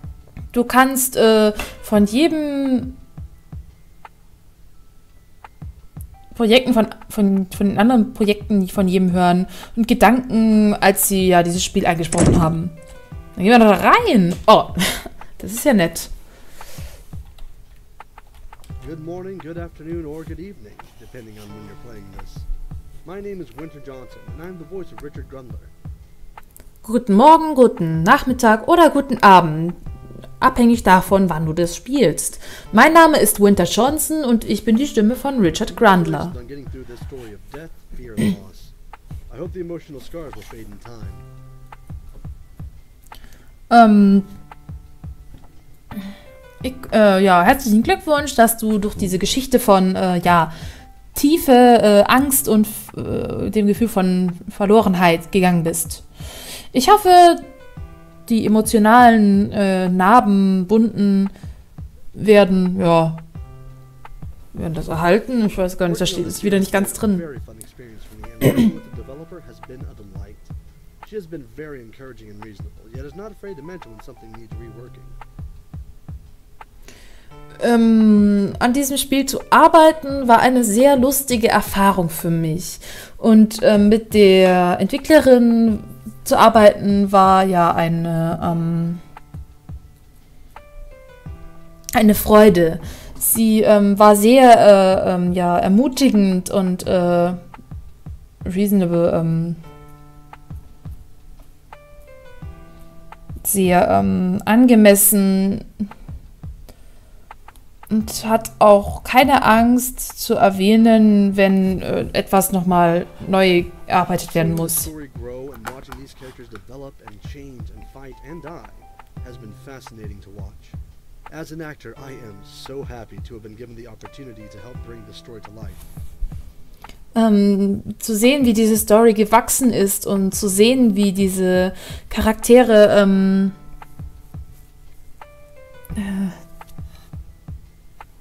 Du kannst äh, von jedem Projekten von, von, von den anderen Projekten von jedem hören und Gedanken, als sie ja dieses Spiel eingesprochen haben. Dann gehen wir da rein. Oh, das ist ja nett. Good morning, good afternoon, or good evening, depending on when you're playing this. My name is Winter Johnson, and I'm the voice of Richard Grundler. Guten Morgen, guten Nachmittag oder guten Abend, abhängig davon, wann du das spielst. Mein Name ist Winter Johnson und ich bin die Stimme von Richard Grundler. Ähm, ich, äh, ja, herzlichen Glückwunsch, dass du durch diese Geschichte von, äh, ja, tiefe äh, Angst und äh, dem Gefühl von Verlorenheit gegangen bist. Ich hoffe, die emotionalen äh, Narben, Bunden werden, ja, werden das erhalten. Ich weiß gar nicht, da steht es wieder nicht ganz drin. She has been very encouraging and reasonable, yet is not afraid to mention when something needs reworking. Ähm, an diesem Spiel zu arbeiten, war eine sehr lustige Erfahrung für mich. Und ähm, mit der Entwicklerin zu arbeiten war ja eine, ähm, eine Freude. Sie ähm, war sehr äh, ähm, ja, ermutigend und äh, reasonable. Ähm, sehr angemessen und hat auch keine Angst zu erwähnen, wenn äh, etwas nochmal neu erarbeitet werden muss. has been fascinating to watch. As an actor, I am so happy to have been given the opportunity to help bring the story to life. Ähm, zu sehen, wie diese Story gewachsen ist und zu sehen, wie diese Charaktere ähm, äh,